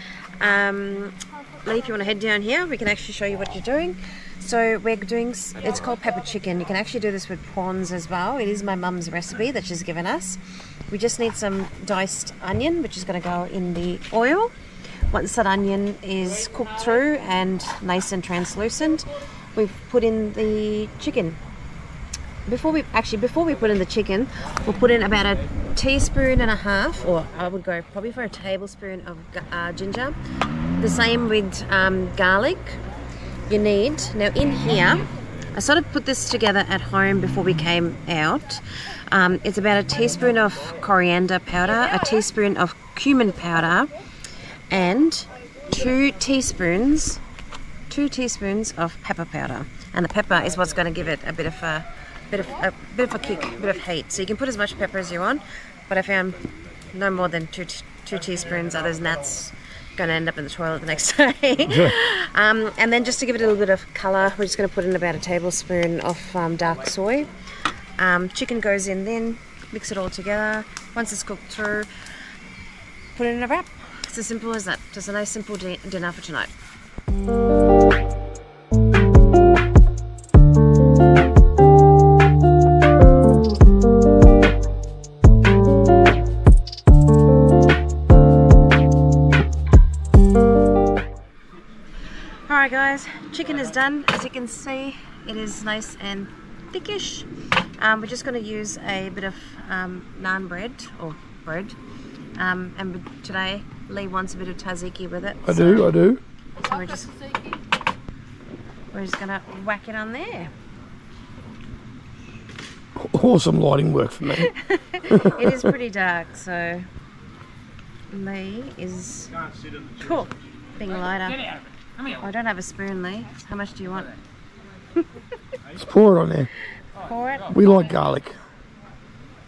Um, Leigh, if you want to head down here, we can actually show you what you're doing. So we're doing, it's called pepper chicken. You can actually do this with prawns as well. It is my mum's recipe that she's given us. We just need some diced onion, which is going to go in the oil. Once that onion is cooked through and nice and translucent, we've put in the chicken before we actually before we put in the chicken we'll put in about a teaspoon and a half or i would go probably for a tablespoon of uh, ginger. The same with um, garlic. You need now in here i sort of put this together at home before we came out. Um, it's about a teaspoon of coriander powder a teaspoon of cumin powder and two teaspoons two teaspoons of pepper powder, and the pepper is what's going to give it a bit of a bit of a bit of a kick, a bit of heat. So you can put as much pepper as you want, but I found no more than two two teaspoons. Others, that's going to end up in the toilet the next day. um, and then just to give it a little bit of colour, we're just going to put in about a tablespoon of um, dark soy. Um, chicken goes in then, mix it all together. Once it's cooked through, put it in a wrap. It's as simple as that. Just a nice simple dinner for tonight. Chicken is done. As you can see, it is nice and thickish. Um, we're just going to use a bit of um, naan bread, or bread. Um, and today, Leigh wants a bit of tzatziki with it. I do, I do. So we're just, we're just going to whack it on there. Awesome lighting work for me. It is pretty dark, so Leigh is cool, being lighter. I don't have a spoon, Leigh. How much do you want? Let's pour it on there. Pour it. We like garlic.